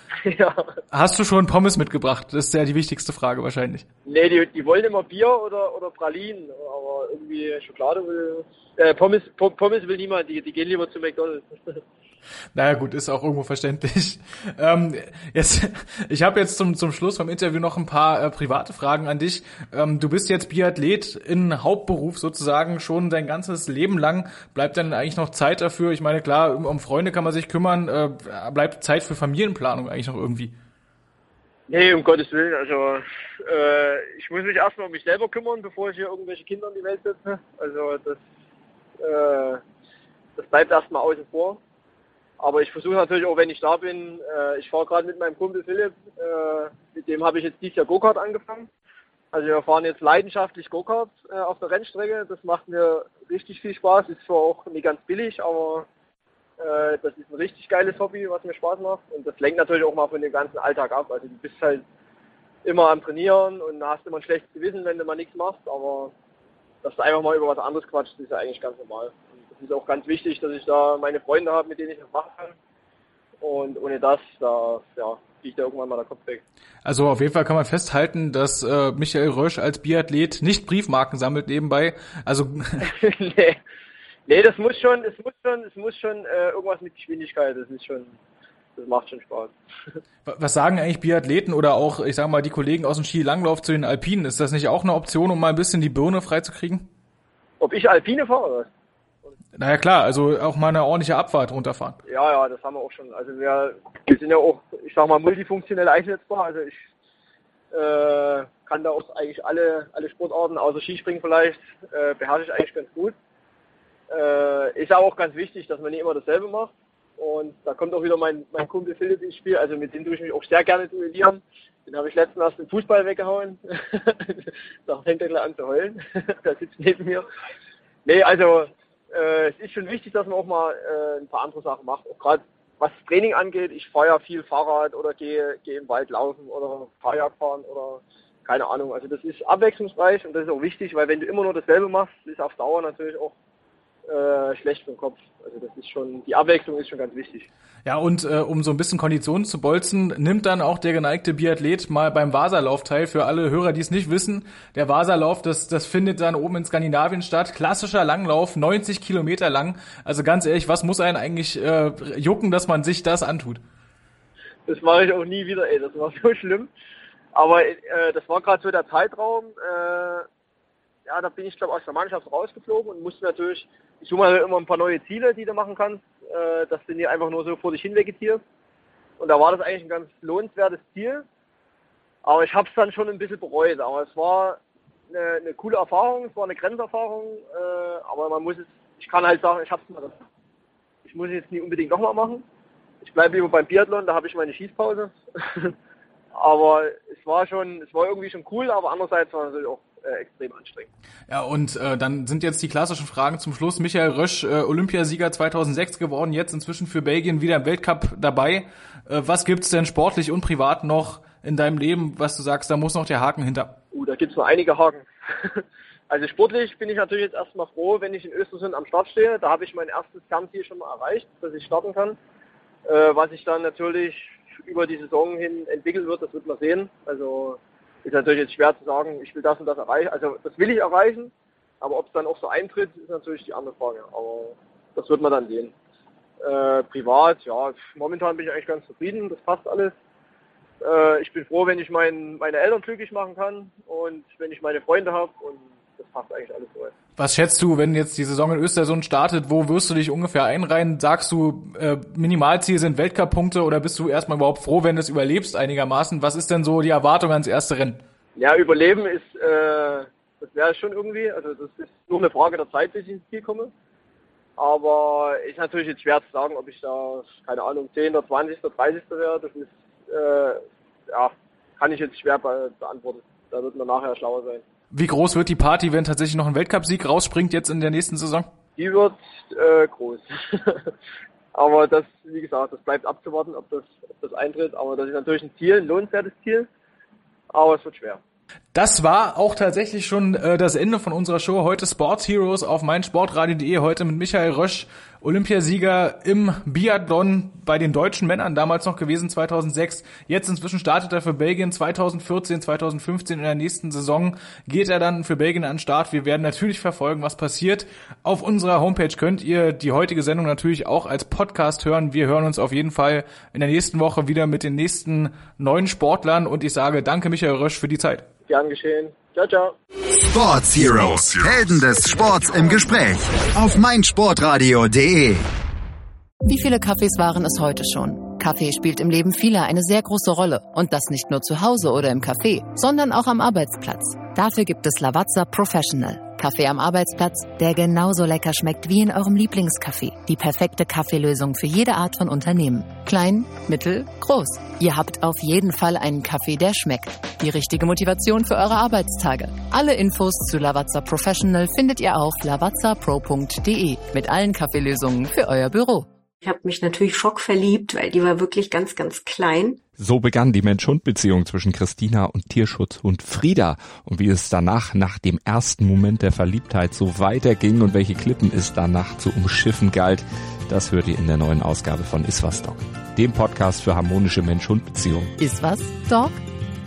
Äh, ja. Hast du schon Pommes mitgebracht? Das ist ja die wichtigste Frage wahrscheinlich. Nee, die, die wollen immer Bier oder, oder Pralinen, aber irgendwie Schokolade will, äh, Pommes, Pommes will niemand, die, die gehen lieber zu McDonalds. Naja gut, ist auch irgendwo verständlich. Ähm, jetzt, ich habe jetzt zum, zum Schluss vom Interview noch ein paar äh, private Fragen an dich. Ähm, du bist jetzt Biathlet in Hauptberuf sozusagen schon dein ganzes Leben lang. Bleibt dann eigentlich noch Zeit dafür? Ich meine, klar, um, um Freunde kann man sich kümmern. Äh, bleibt Zeit für Familienplanung eigentlich noch irgendwie? Nee, um Gottes Willen. Also äh, ich muss mich erstmal um mich selber kümmern, bevor ich hier irgendwelche Kinder in die Welt setze. Also das, äh, das bleibt erstmal außen vor. Aber ich versuche natürlich auch, wenn ich da bin, äh, ich fahre gerade mit meinem Kumpel Philipp, äh, mit dem habe ich jetzt dieses Jahr Go-Kart angefangen. Also wir fahren jetzt leidenschaftlich Go-Kart äh, auf der Rennstrecke. Das macht mir richtig viel Spaß. Ist zwar auch nicht ganz billig, aber äh, das ist ein richtig geiles Hobby, was mir Spaß macht. Und das lenkt natürlich auch mal von dem ganzen Alltag ab. Also du bist halt immer am Trainieren und hast immer ein schlechtes Gewissen, wenn du mal nichts machst. Aber dass du einfach mal über was anderes quatscht, ist ja eigentlich ganz normal ist auch ganz wichtig, dass ich da meine Freunde habe, mit denen ich das machen kann. Und ohne das, da ja, fliegt da irgendwann mal der Kopf weg. Also auf jeden Fall kann man festhalten, dass äh, Michael Rösch als Biathlet nicht Briefmarken sammelt nebenbei. Also nee. nee, das muss schon, es muss schon, es muss schon äh, irgendwas mit Geschwindigkeit. Das ist schon, das macht schon Spaß. Was sagen eigentlich Biathleten oder auch, ich sag mal, die Kollegen aus dem Skilanglauf zu den Alpinen? Ist das nicht auch eine Option, um mal ein bisschen die Birne freizukriegen? Ob ich Alpine fahre? Naja klar, also auch mal eine ordentliche Abfahrt runterfahren. Ja, ja, das haben wir auch schon. Also wir, wir sind ja auch, ich sag mal, multifunktionell einsetzbar. Also ich äh, kann da auch eigentlich alle, alle Sportarten, außer Skispringen vielleicht, äh, beherrsche ich eigentlich ganz gut. Äh, ist aber auch ganz wichtig, dass man nicht immer dasselbe macht. Und da kommt auch wieder mein, mein Kumpel Philipp ins Spiel, also mit dem tue ich mich auch sehr gerne duellieren. Den habe ich letztens erst den Fußball weggehauen. da fängt er gleich an zu heulen. der sitzt neben mir. Nee, also äh, es ist schon wichtig, dass man auch mal äh, ein paar andere Sachen macht. Auch gerade was das Training angeht, ich fahre ja viel Fahrrad oder gehe, gehe im Wald laufen oder Kajak fahren oder keine Ahnung. Also das ist abwechslungsreich und das ist auch wichtig, weil wenn du immer nur dasselbe machst, ist auf Dauer natürlich auch äh, schlecht für den Kopf. Also das ist schon, die Abwechslung ist schon ganz wichtig. Ja, und äh, um so ein bisschen Konditionen zu bolzen, nimmt dann auch der geneigte Biathlet mal beim Vasalauf teil. Für alle Hörer, die es nicht wissen, der Vasalauf, das, das findet dann oben in Skandinavien statt. Klassischer Langlauf, 90 Kilometer lang. Also ganz ehrlich, was muss einen eigentlich äh, jucken, dass man sich das antut? Das mache ich auch nie wieder, ey. Das war so schlimm. Aber äh, das war gerade so der Zeitraum. Äh, ja, da bin ich glaube aus der Mannschaft rausgeflogen und musste natürlich ich suche mal immer ein paar neue Ziele, die du machen kannst, äh, dass du nicht einfach nur so vor dich hin vegetierst. Und da war das eigentlich ein ganz lohnenswertes Ziel. Aber ich habe es dann schon ein bisschen bereut. Aber es war eine, eine, coole Erfahrung, es war eine Grenzerfahrung. Äh, aber man muss es, ich kann halt sagen, ich habe es mal. Ich muss es jetzt nicht unbedingt nochmal machen. Ich bleibe lieber beim Biathlon, da habe ich meine Schießpause. aber es war schon, es war irgendwie schon cool, aber andererseits war es natürlich auch äh, extrem anstrengend. Ja, und äh, dann sind jetzt die klassischen Fragen zum Schluss. Michael Rösch, äh, Olympiasieger 2006 geworden, jetzt inzwischen für Belgien wieder im Weltcup dabei. Äh, was gibt's denn sportlich und privat noch in deinem Leben, was du sagst, da muss noch der Haken hinter? Uh, da gibt's noch einige Haken. also sportlich bin ich natürlich jetzt erstmal froh, wenn ich in Östersund am Start stehe. Da habe ich mein erstes Kernziel schon mal erreicht, dass ich starten kann. Äh, was sich dann natürlich über die Saison hin entwickeln wird, das wird man sehen. Also ist natürlich jetzt schwer zu sagen, ich will das und das erreichen. Also das will ich erreichen, aber ob es dann auch so eintritt, ist natürlich die andere Frage. Aber das wird man dann sehen. Äh, privat, ja, momentan bin ich eigentlich ganz zufrieden, das passt alles. Äh, ich bin froh, wenn ich mein, meine Eltern glücklich machen kann und wenn ich meine Freunde habe und das passt eigentlich alles so. Was schätzt du, wenn jetzt die Saison in Östersund startet, wo wirst du dich ungefähr einreihen? Sagst du, äh, Minimalziel sind Weltcup-Punkte oder bist du erstmal überhaupt froh, wenn du es überlebst einigermaßen? Was ist denn so die Erwartung ans erste Rennen? Ja, überleben ist, äh, das wäre schon irgendwie, also das ist nur eine Frage der Zeit, bis ich ins Ziel komme. Aber ist natürlich jetzt schwer zu sagen, ob ich da, keine Ahnung, 10. oder 20. oder 30. wäre. Das ist, äh, ja, kann ich jetzt schwer beantworten. Da wird man nachher schlauer sein. Wie groß wird die Party, wenn tatsächlich noch ein Weltcupsieg rausspringt jetzt in der nächsten Saison? Die wird äh, groß. Aber das, wie gesagt, das bleibt abzuwarten, ob das, ob das eintritt. Aber das ist natürlich ein Ziel, ein lohnenswertes Ziel. Aber es wird schwer. Das war auch tatsächlich schon äh, das Ende von unserer Show. Heute Sports Heroes auf meinsportradio.de. Heute mit Michael Rösch, Olympiasieger im Biathlon bei den deutschen Männern, damals noch gewesen 2006. Jetzt inzwischen startet er für Belgien 2014, 2015 in der nächsten Saison geht er dann für Belgien an den Start. Wir werden natürlich verfolgen, was passiert. Auf unserer Homepage könnt ihr die heutige Sendung natürlich auch als Podcast hören. Wir hören uns auf jeden Fall in der nächsten Woche wieder mit den nächsten neuen Sportlern und ich sage danke Michael Rösch für die Zeit. Gern geschehen. Ciao, ciao. Sports Heroes, Helden des Sports im Gespräch auf meinsportradio.de. Wie viele Kaffees waren es heute schon? Kaffee spielt im Leben vieler eine sehr große Rolle. Und das nicht nur zu Hause oder im Café, sondern auch am Arbeitsplatz. Dafür gibt es Lavazza Professional. Kaffee am Arbeitsplatz, der genauso lecker schmeckt wie in eurem Lieblingscafé. Die perfekte Kaffeelösung für jede Art von Unternehmen. Klein, mittel, groß. Ihr habt auf jeden Fall einen Kaffee, der schmeckt. Die richtige Motivation für eure Arbeitstage. Alle Infos zu Lavazza Professional findet ihr auf lavazzapro.de mit allen Kaffeelösungen für euer Büro. Ich habe mich natürlich schockverliebt, weil die war wirklich ganz, ganz klein. So begann die Mensch-Hund-Beziehung zwischen Christina und Tierschutzhund Frieda. Und wie es danach, nach dem ersten Moment der Verliebtheit, so weiterging und welche Klippen es danach zu umschiffen galt, das hört ihr in der neuen Ausgabe von Iswas Dog, dem Podcast für harmonische Mensch-Hund-Beziehungen. Iswas Dog?